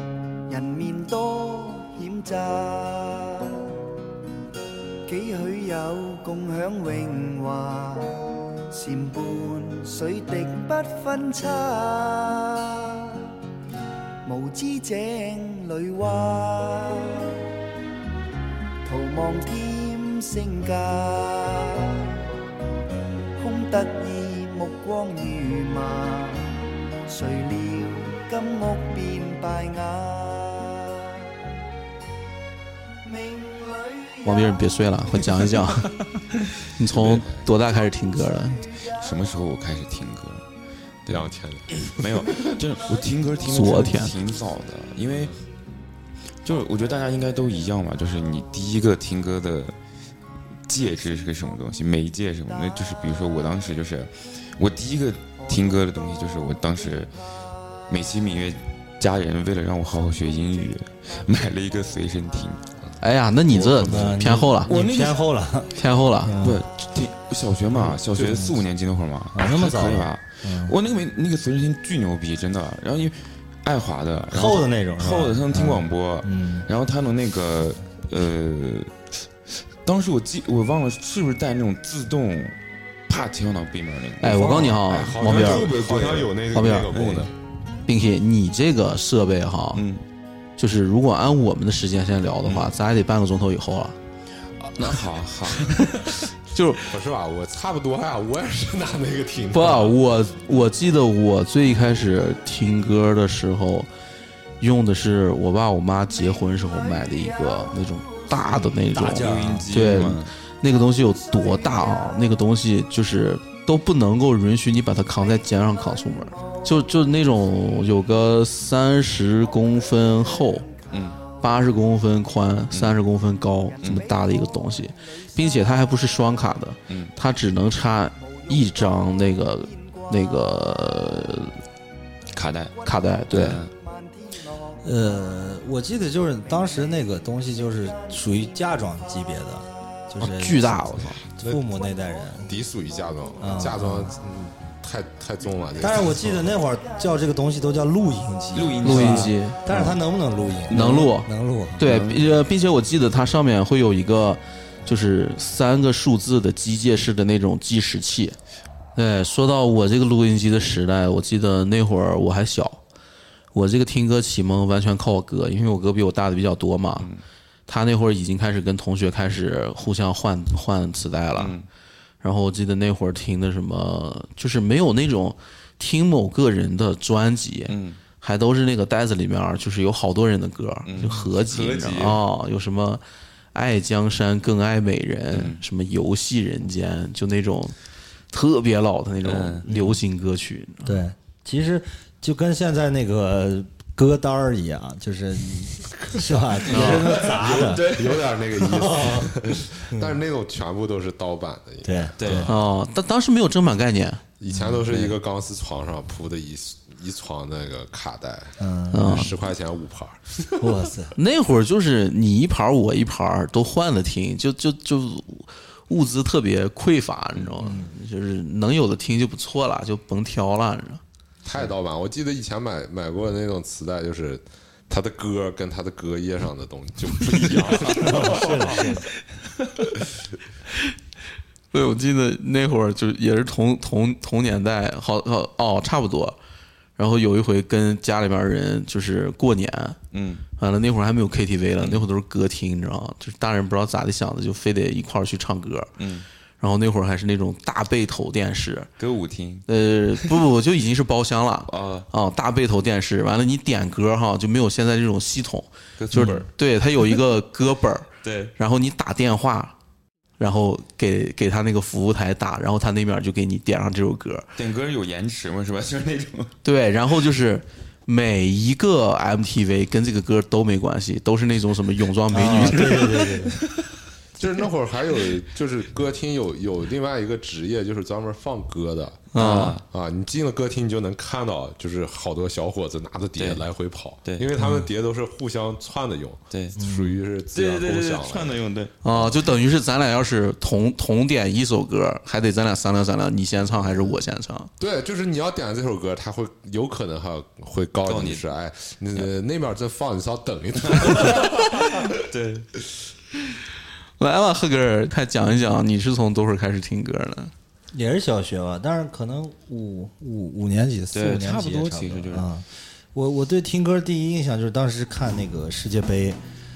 人面多險詐，幾許有共享榮華，禪伴水滴不分差，無知井裏蛙，徒望添升價。空得意目光如麻，誰料金屋變敗瓦。王斌，你别 睡了，我讲一讲。你从多大开始听歌的？什么时候我开始听歌？两千 没有，就是我听歌听昨的天挺早的，因为就是我觉得大家应该都一样吧，就是你第一个听歌的介质是个什么东西，媒介是什么？那就是比如说我当时就是我第一个听歌的东西，就是我当时美其名曰家人为了让我好好学英语，买了一个随身听。哎呀，那你嗯这偏后了，我那你个偏后 了，啊偏后了。不，听小学嘛，小学四五年级那会儿嘛，那么早可以啊吧？我那个没那个随身听巨牛逼，真的。然后因为爱华的然后厚的那种，是吧厚的，他能听广播，嗯，然后他能那个呃，当时我记我忘了是不是带那种自动啪贴上到背面那个。哎，我告诉你哈哎，王斌好儿像特别好像有那个旁边那个功能， ，Binky，你这个设备哈，嗯，就是如果按我们的时间线聊的话，咱也得半个钟头以后了。那好好，就是不是吧？我差不多呀、我也是拿那个听的。不，我我记得我最开始听歌的时候，用的是我爸我妈结婚时候买的一个那种大的那种大件儿录音机对嘛那个东西有多大啊？那个东西就是都不能够允许你把它扛在肩上扛出门，就就那种有个三十公分厚，嗯，八十公分宽，三十公分高，这么大的一个东西，并且它还不是双卡的，嗯，它只能插一张那个那个卡带，嗯卡带，对，呃，我记得就是当时那个东西就是属于嫁妆级别的，就啊是巨大，我操！父母那代人。低属于嫁妆，嗯嫁妆嗯太太重了。这个但是我记得那会儿叫这个东西都叫录音机，录音录音机，但是它能不能录音？能录能录。对，呃，并且我记得它上面会有一个，就是三个数字的机械式的那种计时器。对，说到我这个录音机的时代，我记得那会儿我还小，我这个听歌启蒙完全靠我哥，因为我哥比我大的比较多嘛。他那会儿已经开始跟同学开始互相换换磁带了。嗯然后我记得那会儿听的什么，就是没有那种听某个人的专辑，嗯，还都是那个袋子里面儿就是有好多人的歌，就合集，嗯合你知道集吗哦，有什么爱江山更爱美人，嗯什么游戏人间，就那种特别老的那种嗯流行歌曲。对，其实就跟现在那个歌单儿一样，就是你是 吧？也是嗯那么砸的。有点那个意思，但是那种全部都是盗版的，对对，哦，当当时没有正版概念，以前都是一个钢丝床上铺的一一床那个卡带，十块钱五盘儿，哇塞，那会儿就是你一盘儿我一盘儿都换了听，就就就物资特别匮乏，你知道吗？就是能有的听就不错了，就甭挑了，你知道。太盗版。我记得以前买买过那种磁带，就是它的歌跟它的歌页上的东西就不一样。对，我记得那会儿就也是同同同年代，好好哦，差不多。然后有一回跟家里边人就是过年，嗯，完了那会儿还没有 KTV 了，那会儿都是歌厅，你知道吗？就是大人不知道咋的想的，就非得一块儿去唱歌，嗯。然后那会儿还是那种大背头电视，歌舞厅呃，不不不，就已经是包厢了啊啊，大背头电视。完了，你点歌哈就没有现在这种系统，歌就词本是儿，对它有一个歌本儿，对，然后你打电话，然后给给他那个服务台打，然后他那边就给你点上这首歌。点歌有延迟嘛，是吧？ 就是那种对，然后就是每一个 MTV 跟这个歌都没关系，都是那种什么泳装美啊女。对对对对，就是那会儿还有，就是歌厅有有另外一个职业，就是专门放歌的啊啊！你进了歌厅，你就能看到，就是好多小伙子拿着碟对来回跑，对因为他们碟都是互相串着用，对属于是资源共享啊了。串的用对，啊，就等于是咱俩要是同同点一首歌，还得咱俩商量商量，你先唱还是我先唱？对，就是你要点这首歌，他会有可能还会告你是哎，那那边正放，你稍等一等。对，来吧，贺哥儿，快讲一讲你是从多会儿开始听歌的？也是小学吧，但是可能五五五年级、四对五年级也差不不多其实就是啊。我我对听歌第一印象就是当时看那个世界杯，